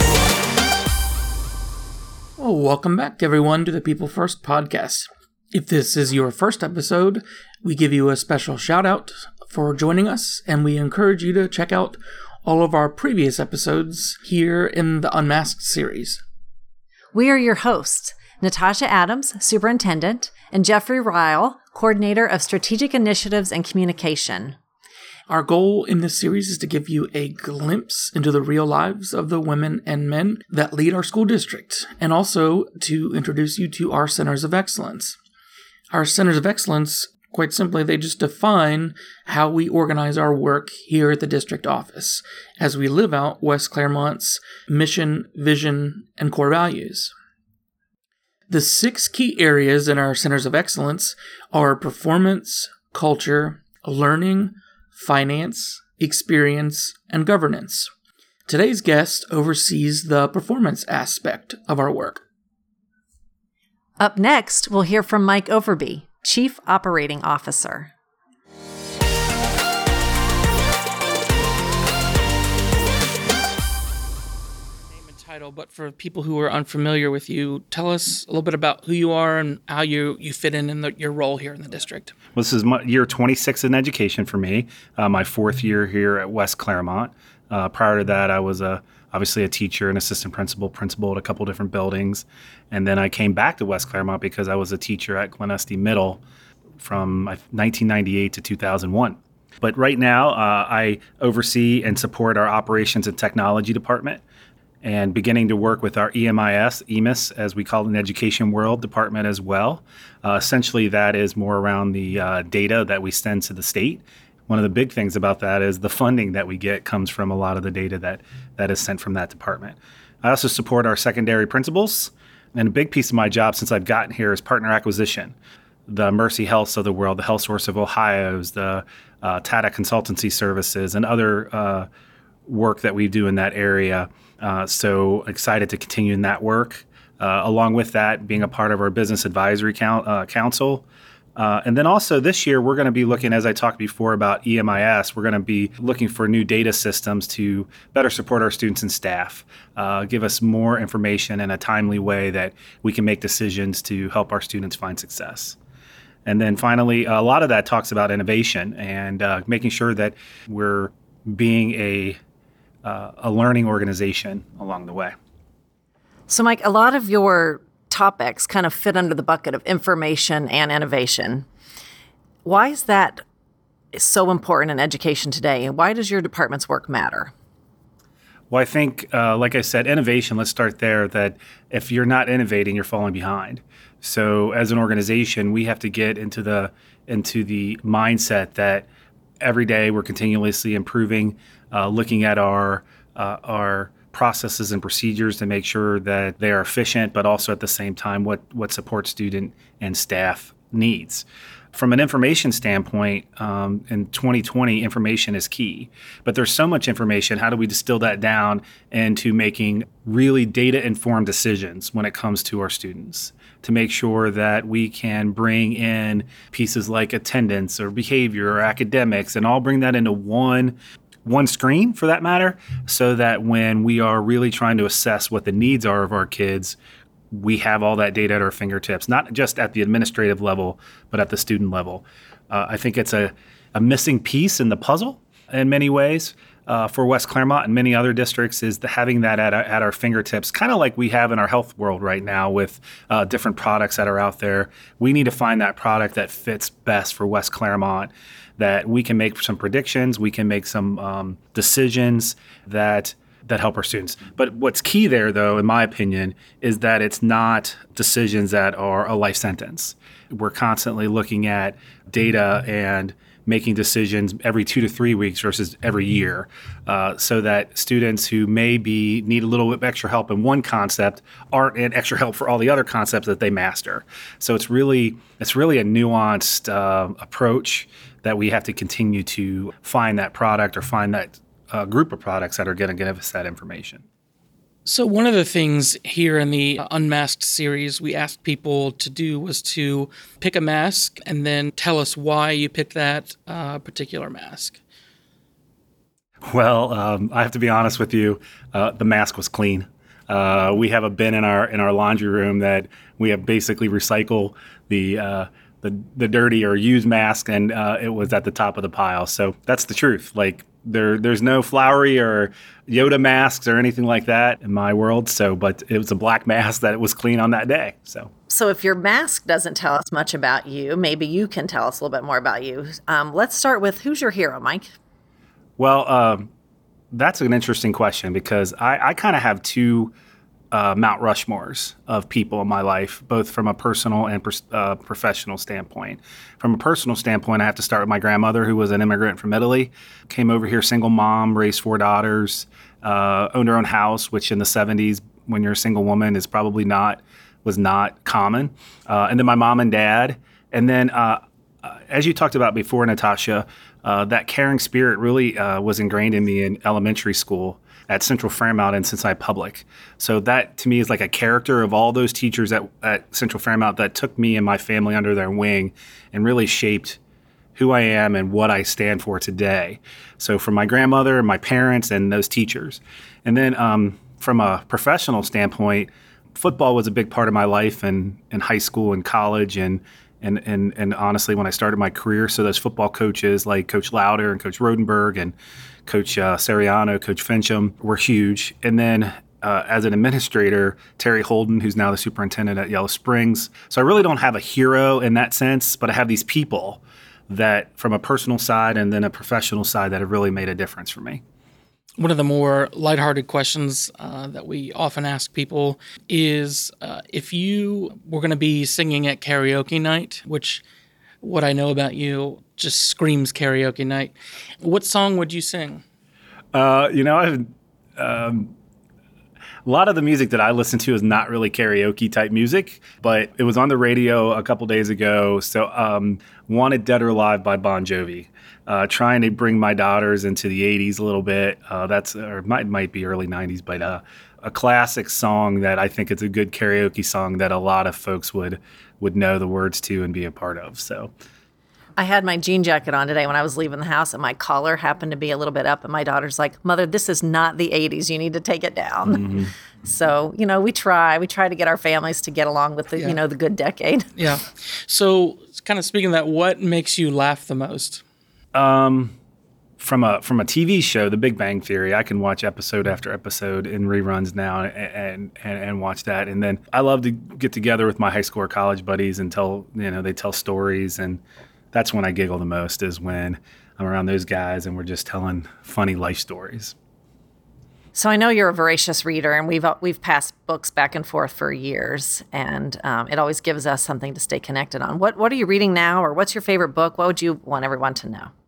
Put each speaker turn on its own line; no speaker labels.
Oh, welcome back, everyone, to the People First podcast. If this is your first episode, we give you a special shout out for joining us, and we encourage you to check out all of our previous episodes here in the Unmasked series.
We are your hosts, Natasha Adams, Superintendent, and Jeffrey Ryle, Coordinator of Strategic Initiatives and Communication.
Our goal in this series is to give you a glimpse into the real lives of the women and men that lead our school district, and also to introduce you to our centers of excellence. Our centers of excellence, quite simply, they just define how we organize our work here at the district office as we live out West Clermont's mission, vision, and core values. The six key areas in our centers of excellence are performance, culture, learning, finance, experience, and governance. Today's guest oversees the performance aspect of our work.
Up next, we'll hear from Mike Overby, Chief Operating Officer.
Title, but for people who are unfamiliar with you, tell us a little bit about who you are and how you, you fit in in the, your role here in the district.
Well, this is my, year 26 in education for me, uh, my fourth year here at West Clermont. Uh, prior to that, I was a obviously a teacher, an assistant principal, principal at a couple different buildings, and then I came back to West Clermont because I was a teacher at Glen Este Middle from 1998 to 2001. But right now, uh, I oversee and support our operations and technology department and beginning to work with our EMIS, EMIS, as we call it in education world department as well. Uh, essentially, that is more around the uh, data that we send to the state. One of the big things about that is the funding that we get comes from a lot of the data that, that is sent from that department. I also support our secondary principals, and a big piece of my job since I've gotten here is partner acquisition. The Mercy Healths of the world, the Health Source of Ohio's, the uh, Tata Consultancy Services, and other uh, work that we do in that area. Uh, so excited to continue in that work. Uh, along with that, being a part of our business advisory count, uh, council. Uh, and then also this year, we're going to be looking, as I talked before about EMIS, we're going to be looking for new data systems to better support our students and staff, give us more information in a timely way that we can make decisions to help our students find success. And then finally, a lot of that talks about innovation and uh, making sure that we're being a uh, a learning organization along the way.
So, Mike, a lot of your topics kind of fit under the bucket of information and innovation. Why is that so important in education today, and why does your department's work matter?
Well, I think, uh, like I said, innovation, let's start there, that if you're not innovating, you're falling behind. So as an organization, we have to get into the into the mindset that every day we're continuously improving, uh, looking at our uh, our processes and procedures to make sure that they are efficient, but also at the same time what what support student and staff needs. From an information standpoint, um, in 2020, information is key. But there's so much information. How do we distill that down into making really data informed decisions when it comes to our students? To make sure that we can bring in pieces like attendance or behavior or academics and all bring that into one one screen for that matter, so that when we are really trying to assess what the needs are of our kids, we have all that data at our fingertips, not just at the administrative level, but at the student level. Uh, I think it's a, a missing piece in the puzzle in many ways. Uh, for West Clermont and many other districts is the, having that at, at our fingertips, kind of like we have in our health world right now with uh, different products that are out there. We need to find that product that fits best for West Clermont, that we can make some predictions, we can make some um, decisions that that help our students. But what's key there, though, in my opinion, is that it's not decisions that are a life sentence. We're constantly looking at data and making decisions every two to three weeks versus every year, uh, so that students who maybe need a little bit extra help in one concept aren't in extra help for all the other concepts that they master. So it's really it's really a nuanced uh, approach that we have to continue to find that product or find that uh, group of products that are going to give us that information.
So, one of the things here in the Unmasked series we asked people to do was to pick a mask and then tell us why you picked that uh, particular mask.
Well, um, I have to be honest with you. Uh, the mask was clean. Uh, we have a bin in our in our laundry room that we have basically recycle the uh, the the dirty or used mask, and uh, it was at the top of the pile. So that's the truth. Like there there's no flowery or Yoda masks or anything like that in my world. So, but it was a black mask that it was clean on that day. So.
So, if your mask doesn't tell us much about you, maybe you can tell us a little bit more about you. Um, let's start with who's your hero, Mike?
Well, um, that's an interesting question because I, I kind of have two uh, Mount Rushmores of people in my life, both from a personal and uh, professional standpoint. From a personal standpoint, I have to start with my grandmother, who was an immigrant from Italy, came over here, single mom, raised four daughters, uh, owned her own house, which in the 70s, when you're a single woman, is probably not was not common. Uh, and then my mom and dad, and then uh, uh, as you talked about before, Natasha, that caring spirit really was ingrained in me in elementary school at Central Fairmount and Cincinnati Public. So that to me is like a character of all those teachers at, at Central Fairmount that took me and my family under their wing and really shaped who I am and what I stand for today. So from my grandmother, my parents, and those teachers. And then um, from a professional standpoint, football was a big part of my life and in high school and college and and and and honestly when I started my career so those football coaches like coach Lauder and coach Rodenberg and Coach uh, Sariano, Coach Fincham were huge. And then uh, as an administrator, Terri Holden, who's now the superintendent at Yellow Springs. So I really don't have a hero in that sense, but I have these people that, from a personal side and then a professional side, that have really made a difference for me.
One of the more lighthearted questions uh, that we often ask people is uh, if you were going to be singing at karaoke night, which what I know about you just screams karaoke night. What song would you sing?
Uh, you know, I've, um, a lot of the music that I listen to is not really karaoke type music, but it was on the radio a couple days ago. So, um, "Wanted Dead or Alive" by Bon Jovi. Uh, trying to bring my daughters into the '80s a little bit. Uh, that's or might might be early '90s, but uh, a classic song that I think it's a good karaoke song that a lot of folks would would know the words to and be a part of. So.
I had my jean jacket on today when I was leaving the house, and my collar happened to be a little bit up. And my daughter's like, "Mother, this is not the '80s. You need to take it down." Mm-hmm. So you know, we try. We try to get our families to get along with the yeah. you know the good decade.
Yeah. So, kind of speaking of that, what makes you laugh the most?
Um, from a from a TV show, The Big Bang Theory, I can watch episode after episode in reruns now and, and and watch that. And then I love to get together with my high school or college buddies and tell you know they tell stories, and that's when I giggle the most is when I'm around those guys and we're just telling funny life stories.
So I know you're a voracious reader, and we've we've passed books back and forth for years, and um, it always gives us something to stay connected on. What what are you reading now, or what's your favorite book? What would you want everyone to know?